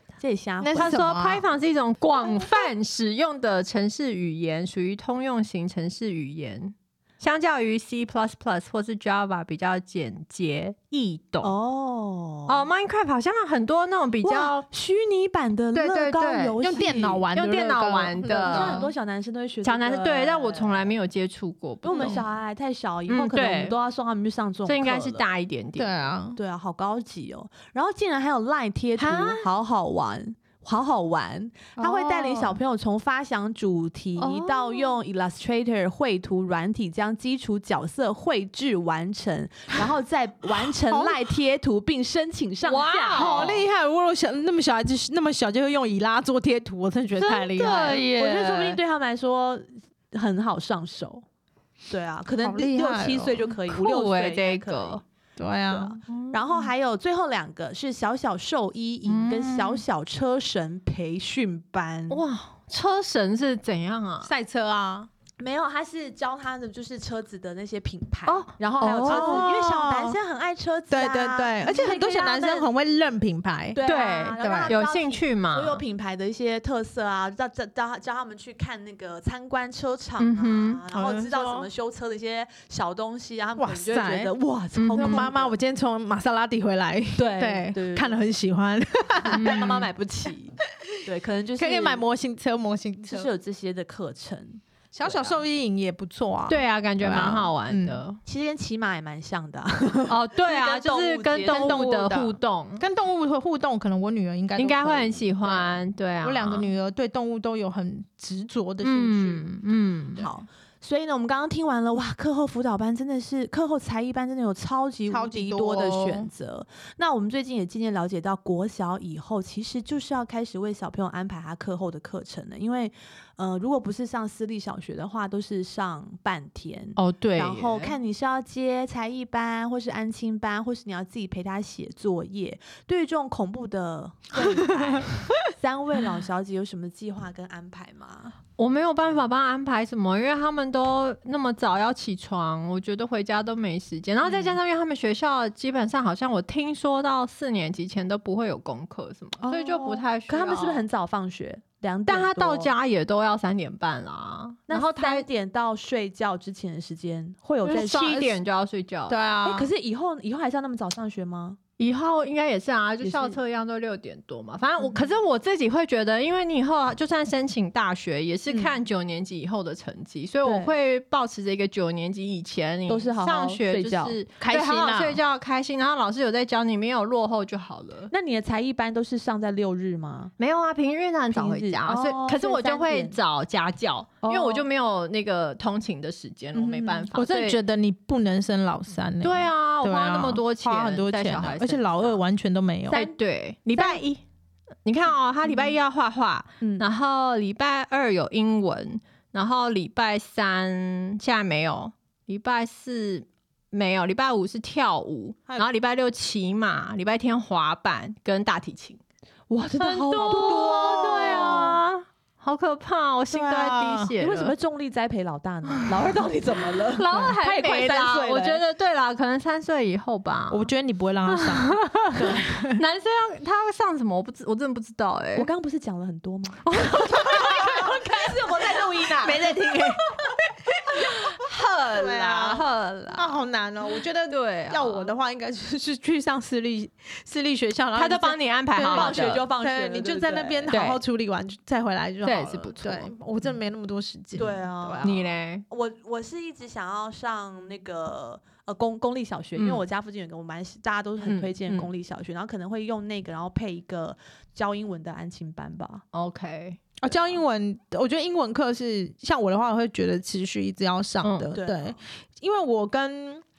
这瞎混那是他什说么啊 Python 是一种广泛使用的程式语言，属于通用型程式语言，相较于 C++ 或是 Java 比较简洁易懂。哦哦 m i n e c r a f t 好像很多那种比哇较虚拟版的对对乐高对游戏，用电脑玩的用乐高，电脑玩的好像呃很多小男生都会学这个。小男生对，但我从来没有接触过，因为我们不懂小孩还太小，以嗯后可能我对们都要送他们去上这种课了。这应该是大一点对点。啊，对啊，好高级哦。然后竟然还有 LINE 贴图哈，好好玩。好好玩，他会带领小朋友从发想主题哦到用 Illustrator 绘图软体将基础角色绘制完成，然后再完 成 LINE 贴图并申请上架。哦好厉害！我有小那么小孩子那么小就会用以拉做贴图，我真的觉得太厉害了。耶我觉得说不定对他们来说很好上手。对啊，可好能厉六害七哦岁就可以，五六酷岁欸应这该可以个。对啊，然后还有最后两个是小小兽医营跟小小车神培训班。哇，哇，车神是怎样啊？赛车啊，没有，他是教他的就是车子的那些品牌哦然后还有车子，哦因为小男生很爱车子、对啊，对对，而且很多小男生很会认品牌，对啊对然后让他有知道兴趣嘛？所有 品牌的一些特色啊，教教教他教他们去看那个参观车厂嗯啊，哼然后知道哦怎么修车的一些小东西啊，他们哇可能就会觉得哇，超嗯酷那的。妈妈，我今天从玛莎拉蒂回来，对对对，看了很喜欢，嗯但妈妈买不 起，对，可能就是 可以买模型车，模型就是有车，这些的课程，小小兽医营也不错啊。对啊，感觉对啊蛮好玩的。其实跟骑马也蛮像的啊、哦，对啊，就就是是跟跟动物动物的接触的互动，跟动物的互动，可能我女儿应该都应该会可以很喜欢。对啊，我两个女儿对动物都有很执着的兴趣。嗯嗯，好，所以呢，我们刚刚听完了，哇，课后辅导班真的是课后才艺班，真的有超级超无级敌多多的哦选择。那我们最近也渐渐了解到，国小以后其实就是要开始为小朋友安排他课后的课程了，因为呃，如果不是上私立小学的话，都是上半天。哦对耶，然后看你是要接才艺班，或是安亲班，或是你要自己陪他写作业。对于这种恐怖的未来，三位老小姐有什么计划跟安排吗？我没有办法帮她安排什么，因为他们都那么早要起床，我觉得回家都没时间。然后再加上，因为他们学校基本上好像我听说到四年级前都不会有功课什么，所以就不太需哦要。可他们是不是很？早放学？两点多，但他到家也都要三点半啦，然然后后三他点到睡觉之前的时间会有在刷七点就要睡觉。对，啊，哎诶可是以后以后还是要那么早上学吗？以后应该也是啊，就也校是车一样都六点多嘛。反正我，嗯可是我自己会觉得，因为你以后啊就算申请大学，也是看九年级以后的成绩，所以我嗯对会保持着一个九年级以前你都是好好上学就睡觉是开对心好啊好睡觉开心，然后老师有在教你，没有落后就好了。那你的才艺班都是上在六日吗？没有啊，平日呢很早平回日家，哦所以可是所以我就三会点找家教，因为我就没有那个通勤的时间，我嗯没哼办法。我真的所以觉得你不能生老三呢、对啊，我对啊，花那么多钱，花很多钱小啊、而孩且身老二上完全都没有。哎，对，礼拜一，你看哦，他礼拜一要画画，嗯，然后礼拜二有英文，然后礼拜三现在没有，礼拜四没有，礼拜五是跳舞，还有然后礼拜六骑马，礼拜天滑板跟大提琴，哇，真的哦好多对啊，好可怕，哦我心都在滴血你了。为什么重力栽培老大呢？老二到底怎么了？老二他还也快没三啦岁了我觉得对啦，可能三岁以后吧。我觉得你不会让他上，男生要他要上什么？我不知，我真的不知道哎、我刚刚不是讲了很多吗？是我在录音 啊，没在听、欸喝对啊啦喝啦，啊，好难哦。我觉得对啊要我的话，应该就是去上私立私立学校，然后他都你帮你安排好对好放的学就放学对，了，你对就不在对那边对好好处理完，就再回来就好这了。也是不错对我真的没那么多时间。对啊你嘞？我我是一直想要上那个呃公公立小学，因为嗯我家附近有一个我蛮喜大家都嗯很推荐嗯的公立小学，然后可能会用那个，然后配一个教英文的安亲班吧。 OK，啊，教英文，我觉得英文课是像我的话，我会觉得持续一直要上的。嗯对啊对，因为我跟